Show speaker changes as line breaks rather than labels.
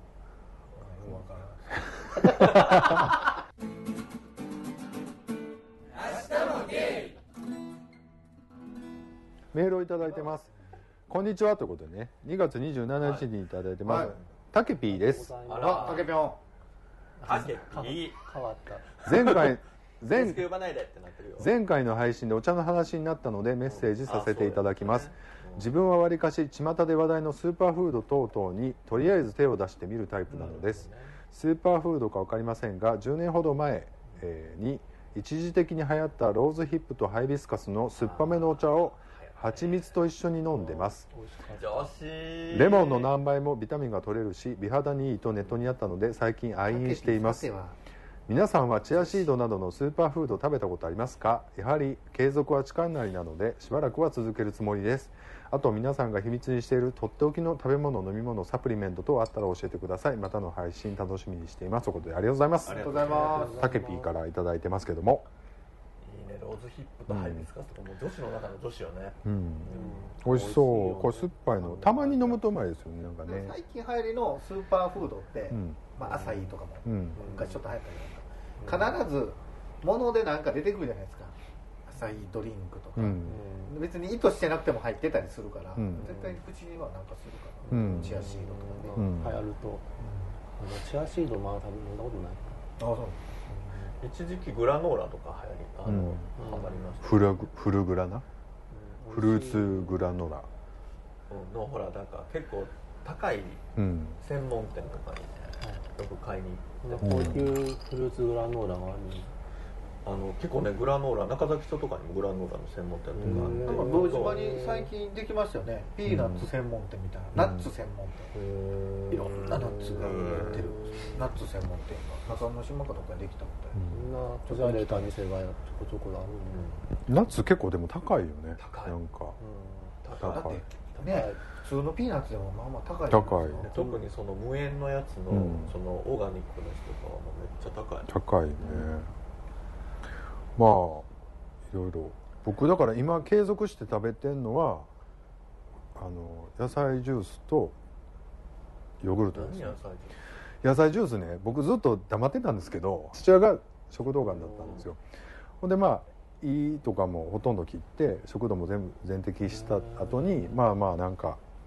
つわからん。
メールをいただいてます。こんにちはということでね2月27日にいただいてます、
はい。
タケピーです。
あ
あたけぴょん。
あけいい
変わった。
前回前
前
回の配信でお茶の話になったのでメッセージさせていただきます。自分はわりかし巷で話題のスーパーフード等々にとりあえず手を出してみるタイプなのです。スーパーフードか分かりませんが10年ほど前えーに一時的に流行ったローズヒップとハイビスカスの酸っぱめのお茶を蜂蜜と一緒に飲んでます。レモンの何倍もビタミンが取れるし美肌にいいとネットにあったので最近愛飲しています皆さんはチアシードなどのスーパーフード食べたことありますか？やはり継続は力なりなのでしばらくは続けるつもりです。あと皆さんが秘密にしているとっておきの食べ物飲み物サプリメント等あったら教えてください。またの配信楽しみにしています。ということでありがとうございます。
ありがとうございます。
タケピーからいただいてますけども。
いいねローズヒップとハイビスカスとかもう女子の中の女子よね。
うん。美味しそう。これ酸っぱいの。たまに飲むとうまいですよねなんかね。
最近流行りのスーパーフードって、
うん。
まあ、アサイとかも
うん
昔ちょっと流行ったじゃないですか必ず物でなんか出てくるじゃないですか。アサイドリンクとか、
うん。
別に意図してなくても入ってたりするから、
うん。
絶対に口にはなんかするから、
うん。
チアシードとかね、
うん。
流行ると。チアシードまだ多分飲んだことない。
あそう
一時期グラノーラとか流行りあの、
うん。
ハマりました。
フルフルグラな
うん。
フルーツグラノラ。
うん。のほらなんか結構高い
うん。
専門店とかによく買いに行って、
高級フルーツグラノーラがある
あの結構ねグラノーラ中崎町とかにもグラノーラの専門店とかあって
なんか堂島に最近できましたよね。ピーナッツ専門店みたいな、
うん
ナッツ専門店、いろんなナッツが売ってる。ナッツ専門店が。中之島かどっかにできたみたい
な。こじゃれた店がちょこちょこある
ナッツ結構でも高いよね。
高い。
なんか。
高い。
だってね普通のピーナッツでもまあまあ高い
高い。
で特にその無塩のやつの,、
うん。
そのオーガニックのやつとかはめっちゃ高い。
高いね。まあいろいろ。僕だから今継続して食べてんのはあの野菜ジュースとヨーグルトですね。野菜ジュース？ね僕ずっと黙ってたんですけど父親が食道がんだったんですよ。ほんでまあ胃とかもほとんど切って食道も全部全摘した後にまあまあなんか